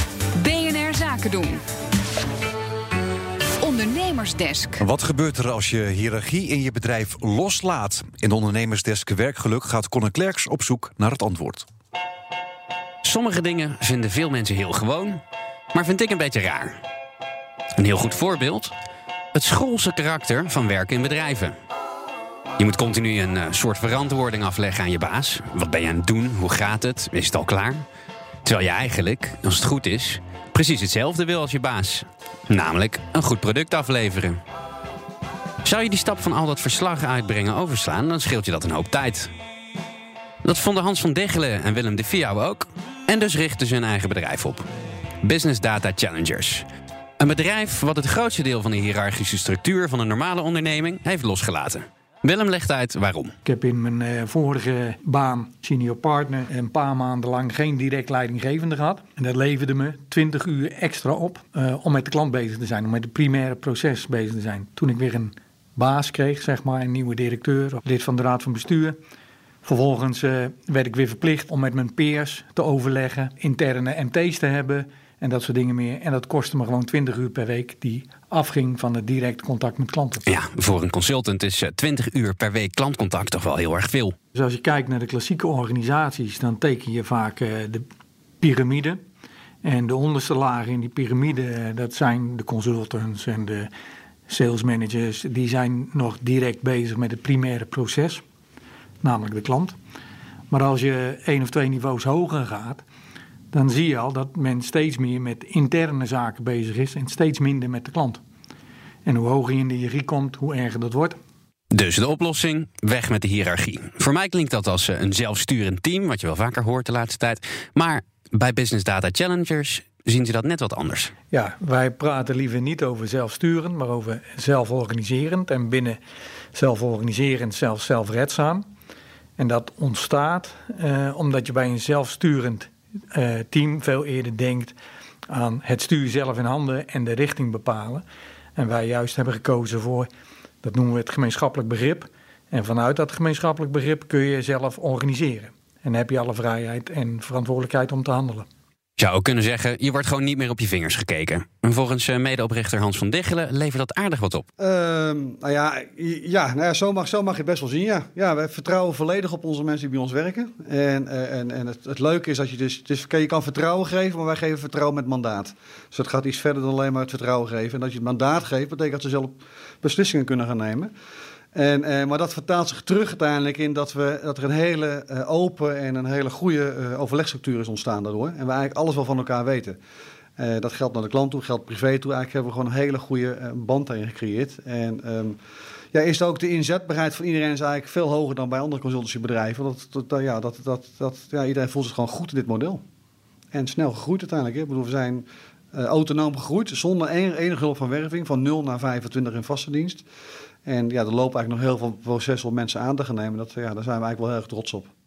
BNR Zaken doen. Ondernemersdesk. Wat gebeurt er als je hiërarchie in je bedrijf loslaat? In de Ondernemersdesk Werkgeluk gaat Conor Klerks op zoek naar het antwoord. Sommige dingen vinden veel mensen heel gewoon, maar vind ik een beetje raar. Een heel goed voorbeeld: het schoolse karakter van werken in bedrijven. Je moet continu een eh, soort verantwoording afleggen aan je baas. Wat ben je aan het doen? Hoe gaat het? Is het al klaar? Terwijl je eigenlijk, als het goed is, precies hetzelfde wil als je baas. Namelijk een goed product afleveren. Zou je die stap van al dat verslag uitbrengen overslaan, dan scheelt je dat een hoop tijd. Dat vonden Hans van Degelen en Willem de Viau ook. En dus richtten ze hun eigen bedrijf op. Business Data Challengers. Een bedrijf wat het grootste deel van de hiërarchische structuur van een normale onderneming heeft losgelaten. Willem legt uit waarom. Ik heb in mijn eh, vorige baan, senior partner, een paar maanden lang geen direct leidinggevende gehad. En dat leverde me 20 uur extra op eh, om met de klant bezig te zijn, om met het primaire proces bezig te zijn. Toen ik weer een baas kreeg, zeg maar, een nieuwe directeur, of lid van de raad van bestuur. Vervolgens eh, werd ik weer verplicht om met mijn peers te overleggen, interne MT's te hebben en dat soort dingen meer. En dat kostte me gewoon 20 uur per week die afging van het direct contact met klanten. Ja, voor een consultant is eh, 20 uur per week klantcontact toch wel heel erg veel. Dus als je kijkt naar de klassieke organisaties, dan teken je vaak eh, de piramide. En de onderste lagen in die piramide, eh, dat zijn de consultants en de sales managers. Die zijn nog direct bezig met het primaire proces, namelijk de klant. Maar als je één of twee niveaus hoger gaat, dan zie je al dat men steeds meer met interne zaken bezig is en steeds minder met de klant. En hoe hoger je in de hiërarchie komt, hoe erger dat wordt. Dus de oplossing, weg met de hiërarchie. Voor mij klinkt dat als eh, een zelfsturend team, wat je wel vaker hoort de laatste tijd. Maar bij Business Data Challengers zien ze dat net wat anders. Ja, wij praten liever niet over zelfsturend, maar over zelforganiserend. En binnen zelforganiserend zelfs zelfredzaam. En dat ontstaat eh, omdat je bij een zelfsturend eh, team veel eerder denkt aan het stuur zelf in handen en de richting bepalen. En wij juist hebben gekozen voor, dat noemen we het gemeenschappelijk begrip. En vanuit dat gemeenschappelijk begrip kun je zelf organiseren. En heb je alle vrijheid en verantwoordelijkheid om te handelen. Zou ook kunnen zeggen, je wordt gewoon niet meer op je vingers gekeken. En volgens eh, medeoprichter Hans van Diggelen levert dat aardig wat op. Ehm, nou ja, ja, nou ja zo, mag, zo mag je best wel zien, ja. Ja, we vertrouwen volledig op onze mensen die bij ons werken. En, eh, en, en het, het leuke is dat je dus, dus je kan vertrouwen geven, maar wij geven vertrouwen met mandaat. Dus het gaat iets verder dan alleen maar het vertrouwen geven. En dat je het mandaat geeft, betekent dat ze zelf beslissingen kunnen gaan nemen. En, eh, maar dat vertaalt zich terug uiteindelijk in dat, we, dat er een hele eh, open en een hele goede eh, overlegstructuur is ontstaan daardoor. En we eigenlijk alles wel van elkaar weten. Dat geldt naar de klant toe, geldt privé toe. Eigenlijk hebben we gewoon een hele goede band daarin gecreëerd. En ehm, ja, is ook de inzetbaarheid van iedereen is eigenlijk veel hoger dan bij andere consultancybedrijven. Dat, dat, ja, dat, dat, dat, ja, iedereen voelt zich gewoon goed in dit model. En snel gegroeid uiteindelijk. Hè. Ik bedoel, we zijn autonoom gegroeid zonder en- enige hulp van werving. Van 0 naar 25 in vaste dienst. En ja, er lopen eigenlijk nog heel veel processen om mensen aan te gaan nemen. Dat, ja, daar zijn we eigenlijk wel heel erg trots op.